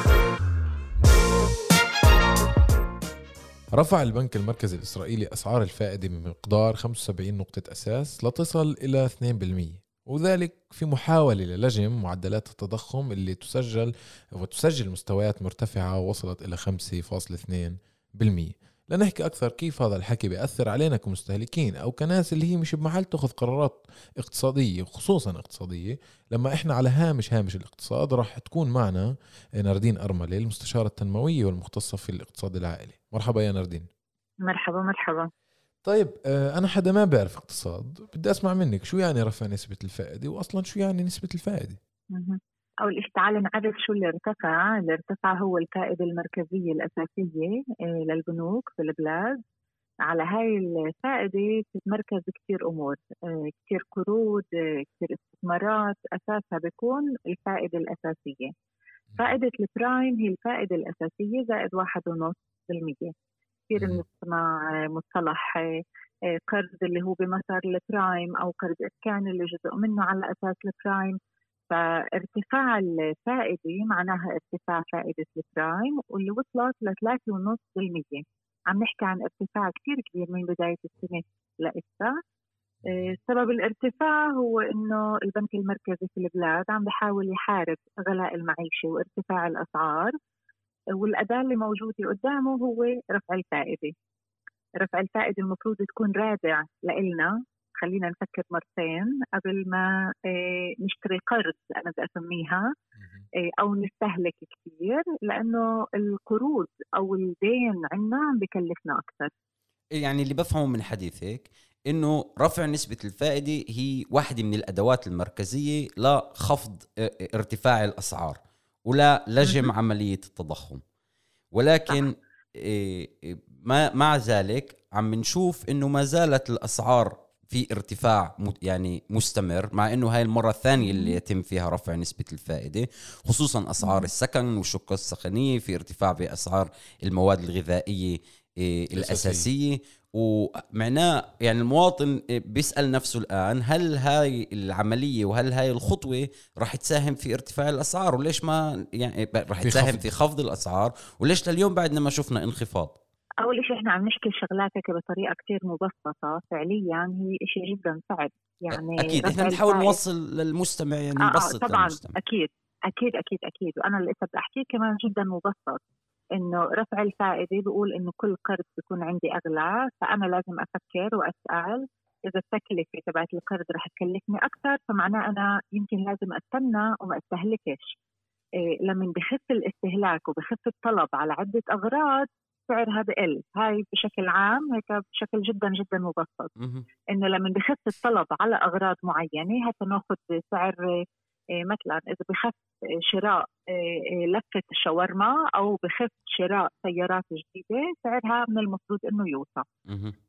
رفع البنك المركزي الإسرائيلي أسعار الفائدة بمقدار 75 نقطة أساس لتصل إلى 2% وذلك في محاولة للجم معدلات التضخم اللي تسجل وتسجل مستويات مرتفعة وصلت إلى 5.2% لنحكي أكثر كيف هذا الحكي بيأثر علينا كمستهلكين أو كناس اللي هي مش بمحل تأخذ قرارات اقتصادية وخصوصا اقتصادية. لما إحنا على هامش هامش الاقتصاد راح تكون معنا ناردين أرملة المستشارة التنموية والمختصة في الاقتصاد العائلي. مرحبا يا ناردين. مرحبا مرحبا. طيب آه، أنا حدا ما بيعرف اقتصاد بدي أسمع منك شو يعني رفع نسبة الفائدة؟ وأصلا شو يعني نسبة الفائدة؟ مهم. أول شيء تعال نعرف شو اللي ارتفع. اللي ارتفع هو الفائدة المركزية الأساسية آه، للبنوك في البلاد. على هاي الفائدة بتتمركز كثير أمور آه، كثير قروض كثير استثمارات. أساسها بيكون الفائدة الأساسية. فائدة البرايم هي الفائدة الأساسية زائد واحد ونص بالمية. كثير. بنسمع آه، مصطلح آه، آه، قرض اللي هو بمسار البرايم أو قرض إسكاني اللي جزء منه على أساس البرايم فارتفاع الفائدة معناها ارتفاع فائدة البرايم واللي وصلت ل 3.5% عم نحكي عن ارتفاع كثير كبير من بداية السنة لإسا. سبب الارتفاع هو إنه البنك المركزي في البلاد عم بحاول يحارب غلاء المعيشة وارتفاع الأسعار. والأداة اللي موجودة قدامه هو رفع الفائدة. رفع الفائدة المفروض تكون رادع لإلنا خلينا نفكر مرتين قبل ما آه، نشتري قرض أنا بدي أسميها آه، أو نستهلك كثير لأنه القروض أو الدين عندنا عم بكلفنا أكثر. يعني اللي بفهمه من حديثك إنه رفع نسبة الفائدة هي واحدة من الأدوات المركزية لخفض آه، ارتفاع الأسعار. ولا لجم مهم. عملية التضخم. ولكن آه، آه، ما مع ذلك عم نشوف إنه ما زالت الأسعار في ارتفاع يعني مستمر مع إنه هاي المرة الثانية اللي يتم فيها رفع نسبة الفائدة خصوصا أسعار. السكن والشقة السكنية في ارتفاع بأسعار المواد الغذائية إيه، الأساسية. ومعناه يعني المواطن بيسأل نفسه الآن هل هاي العملية وهل هاي الخطوة راح تساهم في ارتفاع الأسعار؟ وليش ما يعني في تساهم خفض. في خفض الأسعار؟ وليش لليوم بعدنا ما شفنا انخفاض؟ أول شيء إحنا عم نحكي شغلاتك بطريقة كتير مبسطة. فعليا هي إشي جدا صعب. يعني أكيد. رفع إحنا بنحاول نوصل للمستمع يعني آه آه طبعا. للمستمع أكيد. أكيد أكيد أكيد. وأنا اللي بدي أحكيه كمان جدا مبسط. إنه رفع الفائدة بيقول إنه كل قرض بيكون عندي أغلى فأنا لازم أفكر وأسأل إذا التكلفة تبعت القرض رح تكلفني أكثر فمعناه أنا يمكن لازم أستنى وما أستهلكش. إيه لما بخف الاستهلاك وبخف الطلب على عدة أغراض سعرها بقل. هاي بشكل عام هيك بشكل جدا جدا مبسط. إنه لما بخف الطلب على أغراض معينة هسه نأخذ سعر مثلا إذا بخف آه، شراء آه، لفة الشاورما أو بخف شراء سيارات جديدة سعرها من المفروض إنه يوصل.